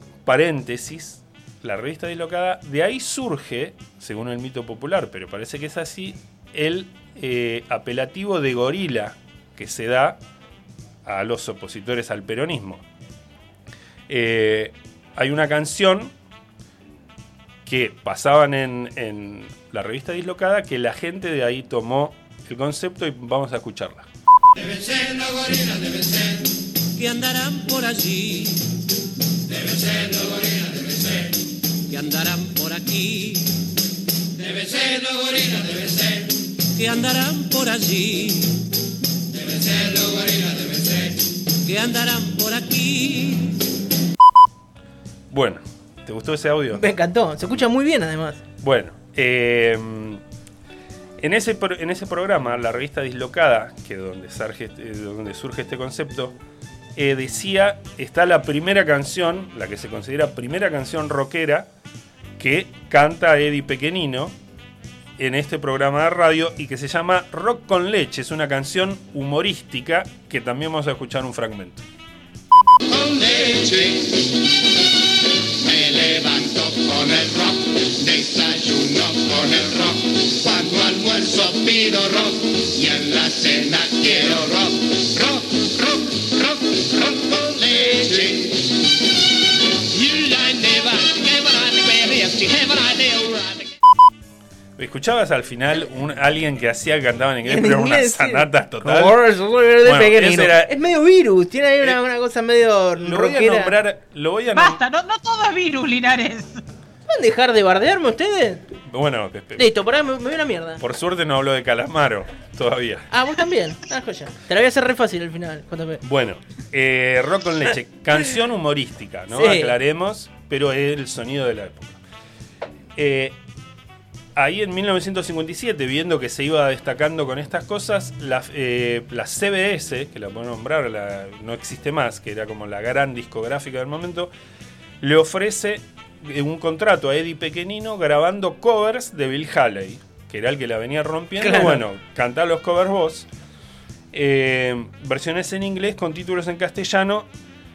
paréntesis, la revista Dislocada, de ahí surge, según el mito popular, pero parece que es así, el eh, apelativo de gorila que se da a los opositores al peronismo. Eh, hay una canción que pasaban en, en la revista Dislocada que la gente de ahí tomó el concepto y vamos a escucharla. que andarán por allí. Deben ser los gorilas, deben ser. Que andarán por aquí. Deben ser los gorilas, deben ser. Que andarán por allí. Deben ser los gorilas, deben ser. Que andarán por aquí. Bueno, ¿te gustó ese audio? Me encantó. Se escucha muy bien además. Bueno, eh, en, ese, en ese programa, la revista Dislocada, que es donde surge, este- donde surge este concepto, eh, decía, está la primera canción, la que se considera primera canción rockera, que canta Eddie Pequenino en este programa de radio y que se llama Rock con leche. Es una canción humorística que también vamos a escuchar un fragmento. con leche. Levanto con el rock, desayuno con el rock. Cuando almuerzo pido rock y en la cena quiero rock. Rock, rock, rock, rock con leche. ¿Escuchabas al final un, alguien que hacía que cantaba en inglés, En pero era una inglés, sí. sanata total? Bueno, era- Es medio virus. Tiene ahí una, Eh, una cosa medio Lo voy a rockera. nombrar, lo voy a nom- Basta, no, no todo es virus, Linares. ¿Pueden dejar de bardearme ustedes? Bueno, Listo, por ahí me, me voy a la mierda. por suerte no habló de Calamaro todavía. Ah, vos también. Ah, joya. Te la voy a hacer re fácil al final. Bueno, eh, Rock con leche, canción humorística, ¿no? Sí. Aclaremos, pero es el sonido de la época. Eh, ahí en 1957, viendo que se iba destacando con estas cosas, la, eh, la CBS, que la puedo nombrar, la- no existe más, que era como la gran discográfica del momento, le ofrece eh, un contrato a Eddie Pequenino grabando covers de Bill Haley, que era el que la venía rompiendo. Claro. Bueno, cantá los covers vos. Eh, versiones en inglés con títulos en castellano